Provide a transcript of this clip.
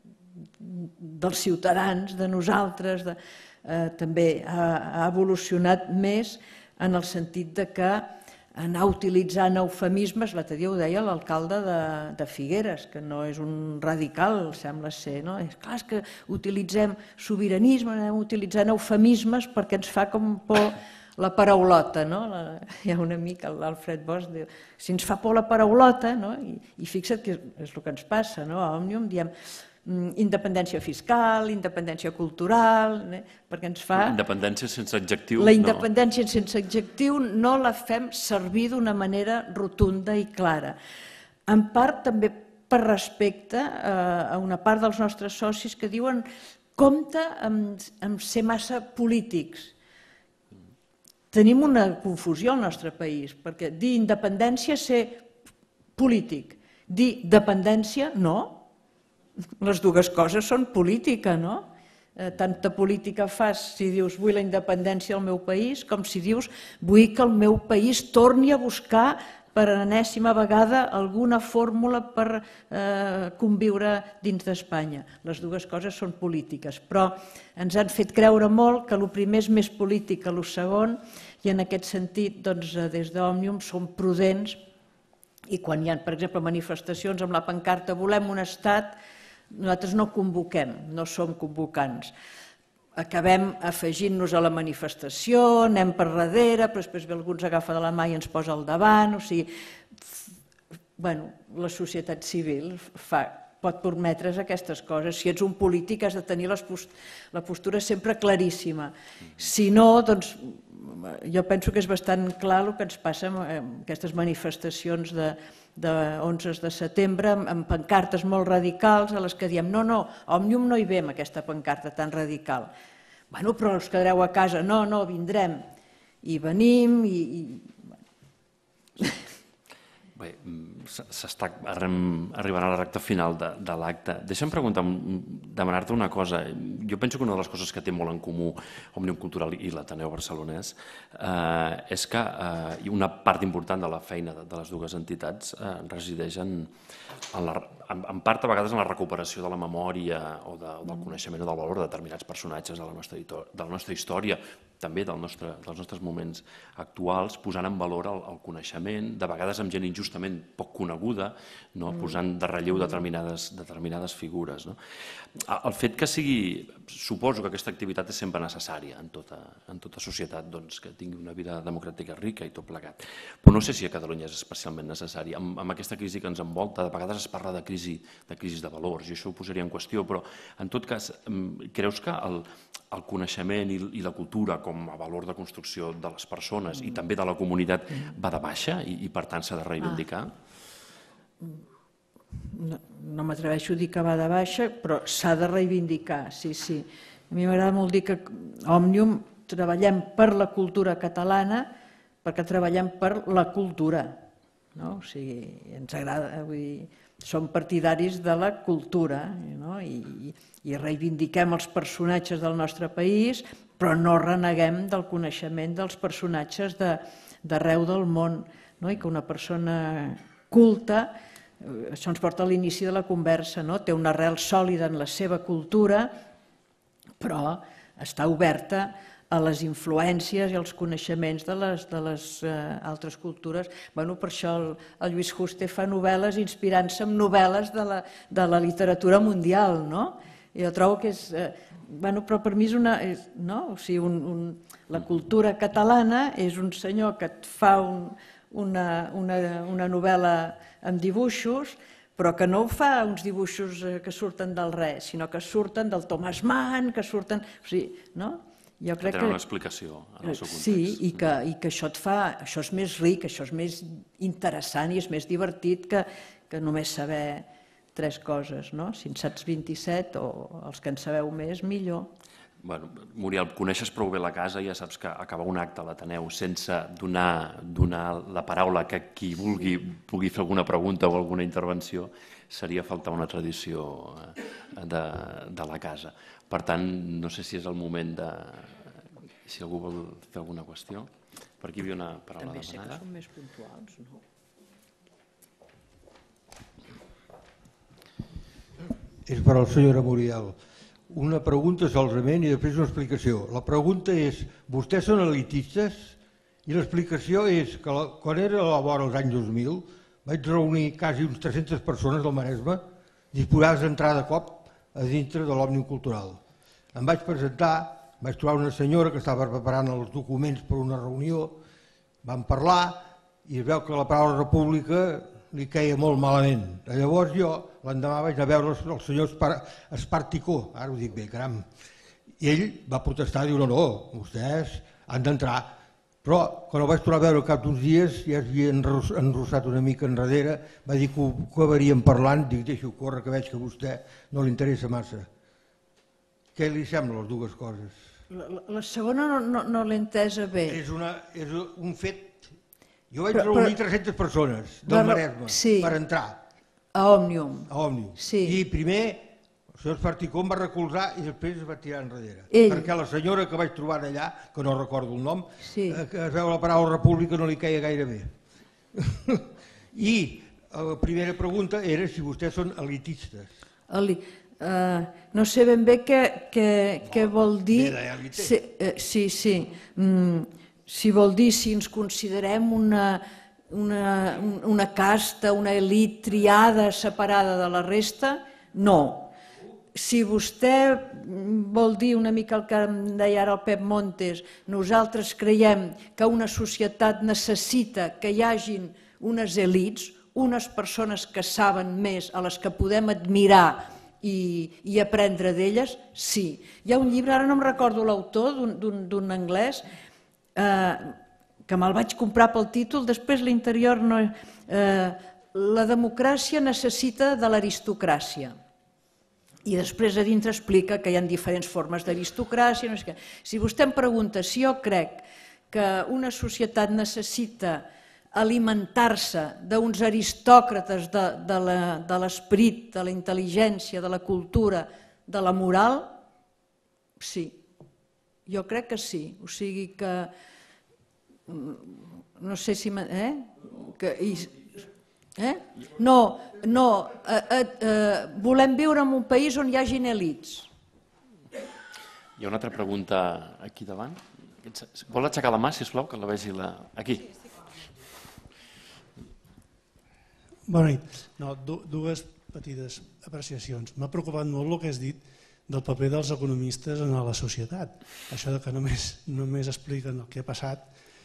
dels ciutadans, de nosaltres, de, eh, també ha, ha evolucionat més en el sentit de que anar utilitzant eufemismes, l'altre dia ho deia l'alcalde de, de Figueres, que no és un radical, sembla ser, no? És clar, és que utilitzem sobiranisme, anem utilitzant eufemismes perquè ens fa com por la paraulota, no? La, hi ha un amic, l'Alfred Bosch, diu, si ens fa por la paraulota, no? I, i fixa't que és, és el que ens passa, no? A Òmnium diem, independència fiscal, independència cultural, eh? perquè ens fa... Independència sense adjectiu... La independència no. sense adjectiu no la fem servir d'una manera rotunda i clara. En part també per respecte eh, a una part dels nostres socis que diuen compte amb, amb ser massa polítics. Tenim una confusió al nostre país, perquè dir independència és ser polític, dir dependència no, les dues coses són política, no? Eh, tanta política fas si dius vull la independència del meu país com si dius vull que el meu país torni a buscar per enèsima vegada alguna fórmula per eh, conviure dins d'Espanya. Les dues coses són polítiques, però ens han fet creure molt que el primer és més polític que el segon i en aquest sentit doncs, eh, des d'Òmnium som prudents i quan hi ha, per exemple, manifestacions amb la pancarta volem un estat nosaltres no convoquem, no som convocants. Acabem afegint-nos a la manifestació, anem per darrere, però després ve algú ens agafa de la mà i ens posa al davant, o sigui, bueno, la societat civil fa, pot permetre's aquestes coses. Si ets un polític has de tenir post la postura sempre claríssima. Si no, doncs jo penso que és bastant clar el que ens passa amb aquestes manifestacions de, de 11 de setembre amb, pancartes molt radicals a les que diem no, no, Òmnium no hi ve amb aquesta pancarta tan radical. Bueno, però els quedareu a casa. No, no, vindrem. I venim i... i... Bé, s'està arribant a la recta final de, de l'acte. Deixa'm preguntar, demanar-te una cosa. Jo penso que una de les coses que té molt en comú Òmnium Cultural i l'Ateneu Barcelonès eh, és que eh, una part important de la feina de, de les dues entitats eh, resideix en, en, la, en, en part a vegades en la recuperació de la memòria o, de, o del coneixement o del valor de determinats personatges de la nostra, de la nostra història, també del nostre, dels nostres moments actuals, posant en valor el, el coneixement, de vegades amb gent injustament poc coneguda, no? Mm. posant de relleu determinades, determinades figures. No? el fet que sigui, suposo que aquesta activitat és sempre necessària en tota, en tota societat doncs, que tingui una vida democràtica rica i tot plegat. Però no sé si a Catalunya és especialment necessari. Amb, amb aquesta crisi que ens envolta, de vegades es parla de crisi de, crisi de valors i això ho posaria en qüestió, però en tot cas, creus que el, el coneixement i, i la cultura com a valor de construcció de les persones i també de la comunitat va de baixa i, i per tant s'ha de reivindicar? Ah no, no m'atreveixo a dir que va de baixa, però s'ha de reivindicar, sí, sí. A mi m'agrada molt dir que Òmnium treballem per la cultura catalana perquè treballem per la cultura. No? O sigui, ens agrada, vull dir, som partidaris de la cultura no? I, i reivindiquem els personatges del nostre país, però no reneguem del coneixement dels personatges d'arreu de, del món no? i que una persona culta Eh, això ens porta a l'inici de la conversa, no? té una arrel sòlida en la seva cultura, però està oberta a les influències i als coneixements de les, de les uh, altres cultures. Bueno, per això el, el Lluís Juste fa novel·les inspirant-se en novel·les de la, de la literatura mundial, no? Jo trobo que és... Uh, bueno, però per mi és una... És, no? o sigui, un, un, la cultura catalana és un senyor que et fa un, una, una, una novel·la amb dibuixos, però que no fa uns dibuixos eh, que surten del res, sinó que surten del Thomas Mann, que surten... O sigui, no? Jo crec que... una explicació en el seu context. Sí, i que, i que això et fa... Això és més ric, això és més interessant i és més divertit que, que només saber tres coses, no? Si en saps 27 o els que en sabeu més, millor bueno, Muriel, coneixes prou bé la casa, ja saps que acabar un acte a l'Ateneu sense donar, donar la paraula que qui vulgui pugui fer alguna pregunta o alguna intervenció seria faltar una tradició eh, de, de la casa. Per tant, no sé si és el moment de... si algú vol fer alguna qüestió. Per aquí hi havia una paraula També demanada. També sé que són més puntuals, no? És per al senyora Muriel una pregunta solament i després una explicació. La pregunta és, vostès són elitistes? I l'explicació és que la, quan era a la vora als anys 2000 vaig reunir quasi uns 300 persones del Maresme disposades a entrar de cop a dintre de l'Òmnium Cultural. Em vaig presentar, vaig trobar una senyora que estava preparant els documents per una reunió, vam parlar i es veu que la paraula república li queia molt malament. Llavors jo l'endemà vaig a veure el senyor Esparticó, ara ho dic bé, caram, i ell va protestar, diu, no, no, vostès han d'entrar. Però quan el vaig tornar a veure cap d'uns dies ja es havia enrossat una mica enrere, va dir que ho acabaríem parlant, dic, deixo córrer que veig que a vostè no li interessa massa. Què li sembla les dues coses? La, la segona no, no, no l'he entesa bé. És, una, és un fet jo vaig però, reunir però, 300 persones del però, Maresme sí, per entrar. A Òmnium. A Òmnium. Sí. I primer el senyor Esparticó em va recolzar i després es va tirar enrere. Ell. Perquè la senyora que vaig trobar allà, que no recordo el nom, sí. eh, que es veu la paraula república no li caia gaire bé. I eh, la primera pregunta era si vostès són elitistes. Ali, uh, no sé ben bé què, què, què vol dir... Sí, uh, sí, sí. Mm, si vol dir si ens considerem una, una, una casta, una elit triada, separada de la resta, no. Si vostè vol dir una mica el que em deia ara el Pep Montes, nosaltres creiem que una societat necessita que hi hagin unes elits, unes persones que saben més, a les que podem admirar i, i aprendre d'elles, sí. Hi ha un llibre, ara no em recordo l'autor, d'un anglès, eh, que me'l vaig comprar pel títol, després l'interior no... Eh, la democràcia necessita de l'aristocràcia. I després a dintre explica que hi ha diferents formes d'aristocràcia. No sé què. Si vostè em pregunta si jo crec que una societat necessita alimentar-se d'uns aristòcrates de, de l'esperit, de, la intel·ligència, de la cultura, de la moral, sí, jo crec que sí, o sigui que no sé si... Eh? Que, i, eh? No, no, eh, eh, eh, volem viure en un país on hi hagin elits. Hi ha una altra pregunta aquí davant. Vol aixecar la mà, si plau, que la vegi la... aquí. Bona nit. No, dues petites apreciacions. M'ha preocupat molt el que has dit del paper dels economistes en la societat. Això de que només, només expliquen el que ha passat.